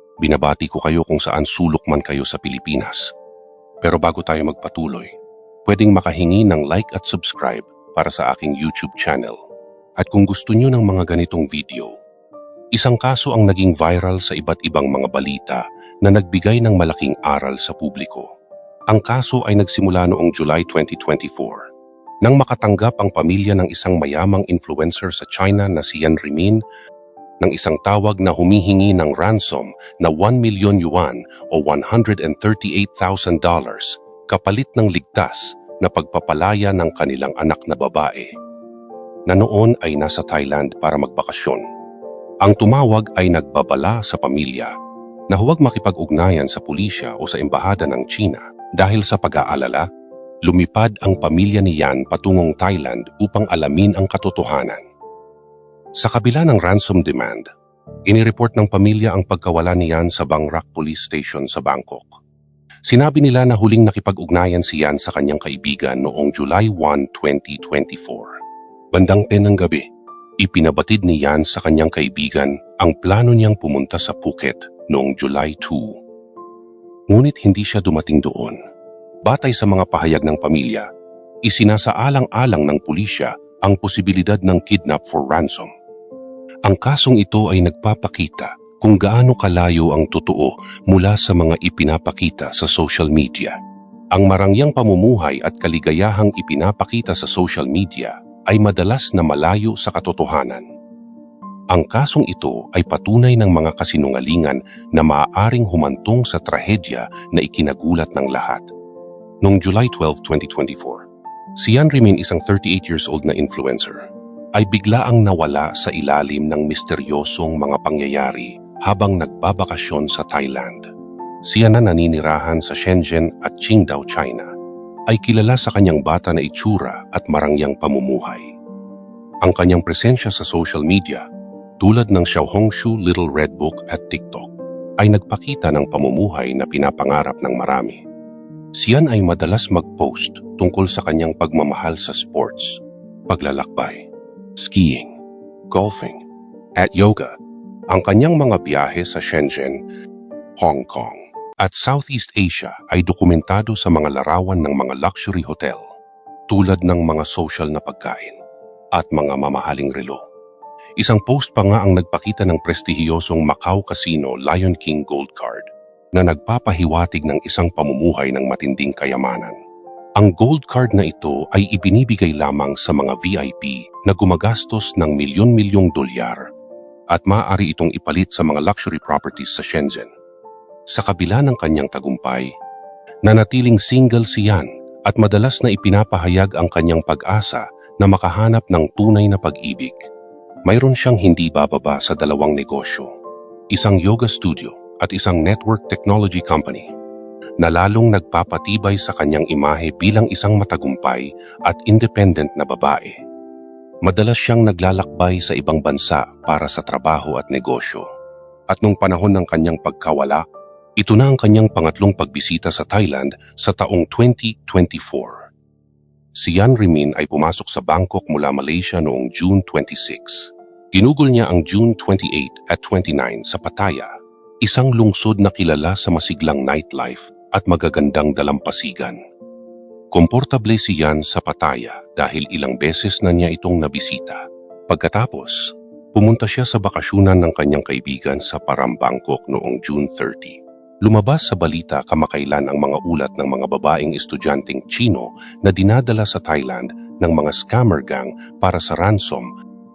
Binabati ko kayo kung saan sulok man kayo sa Pilipinas. Pero bago tayo magpatuloy, pwedeng makahingi ng like at subscribe para sa aking YouTube channel. At kung gusto nyo ng mga ganitong video, isang kaso ang naging viral sa iba't ibang mga balita na nagbigay ng malaking aral sa publiko. Ang kaso ay nagsimula noong July 2024 nang makatanggap ang pamilya ng isang mayamang influencer sa China na si Yan Rimin ng isang tawag na humihingi ng ransom na 1 million yuan o $138,000 kapalit ng ligtas na pagpapalaya ng kanilang anak na babae na noon ay nasa Thailand para magbakasyon. Ang tumawag ay nagbabala sa pamilya na huwag makipag-ugnayan sa pulisya o sa embahada ng China dahil sa pag-aalala, lumipad ang pamilya ni Yan patungong Thailand upang alamin ang katotohanan. Sa kabila ng ransom demand, inireport ng pamilya ang pagkawala ni Yan sa Bangrak Police Station sa Bangkok. Sinabi nila na huling nakipag-ugnayan si Yan sa kanyang kaibigan noong July 1, 2024. Bandang 10 ng gabi, ipinabatid ni Yan sa kanyang kaibigan ang plano niyang pumunta sa Phuket noong July 2. Ngunit hindi siya dumating doon. Batay sa mga pahayag ng pamilya, isinasaalang-alang ng pulisya ang posibilidad ng kidnap for ransom. Ang kasong ito ay nagpapakita kung gaano kalayo ang totoo mula sa mga ipinapakita sa social media. Ang marangyang pamumuhay at kaligayahang ipinapakita sa social media ay madalas na malayo sa katotohanan. Ang kasong ito ay patunay ng mga kasinungalingan na maaaring humantong sa trahedya na ikinagulat ng lahat. Noong July 12, 2024, si Yan Rimin isang 38 years old na influencer ay biglaang nawala sa ilalim ng misteryosong mga pangyayari habang nagbabakasyon sa Thailand. Siya na naninirahan sa Shenzhen at Qingdao, China, ay kilala sa kanyang bata na itsura at marangyang pamumuhay. Ang kanyang presensya sa social media, tulad ng Xiaohongshu Little Red Book at TikTok, ay nagpakita ng pamumuhay na pinapangarap ng marami. Siyan ay madalas mag-post tungkol sa kanyang pagmamahal sa sports, paglalakbay, skiing, golfing, at yoga, ang kanyang mga biyahe sa Shenzhen, Hong Kong, at Southeast Asia ay dokumentado sa mga larawan ng mga luxury hotel, tulad ng mga social na pagkain at mga mamahaling relo. Isang post pa nga ang nagpakita ng prestihiyosong Macau Casino Lion King Gold Card na nagpapahiwatig ng isang pamumuhay ng matinding kayamanan. Ang gold card na ito ay ibinibigay lamang sa mga VIP na gumagastos ng milyon-milyong dolyar at maaari itong ipalit sa mga luxury properties sa Shenzhen. Sa kabila ng kanyang tagumpay, nanatiling single si Yan at madalas na ipinapahayag ang kanyang pag-asa na makahanap ng tunay na pag-ibig. Mayroon siyang hindi bababa sa dalawang negosyo, isang yoga studio at isang network technology company na lalong nagpapatibay sa kanyang imahe bilang isang matagumpay at independent na babae. Madalas siyang naglalakbay sa ibang bansa para sa trabaho at negosyo. At nung panahon ng kanyang pagkawala, ito na ang kanyang pangatlong pagbisita sa Thailand sa taong 2024. Si Yan Rimin ay pumasok sa Bangkok mula Malaysia noong June 26. Ginugol niya ang June 28 at 29 sa Pattaya, isang lungsod na kilala sa masiglang nightlife at magagandang dalampasigan. Komportable si Yan sa Pattaya dahil ilang beses na niya itong nabisita. Pagkatapos, pumunta siya sa bakasyunan ng kanyang kaibigan sa Param Bangkok noong June 30. Lumabas sa balita kamakailan ang mga ulat ng mga babaeng estudyanteng Chino na dinadala sa Thailand ng mga scammer gang para sa ransom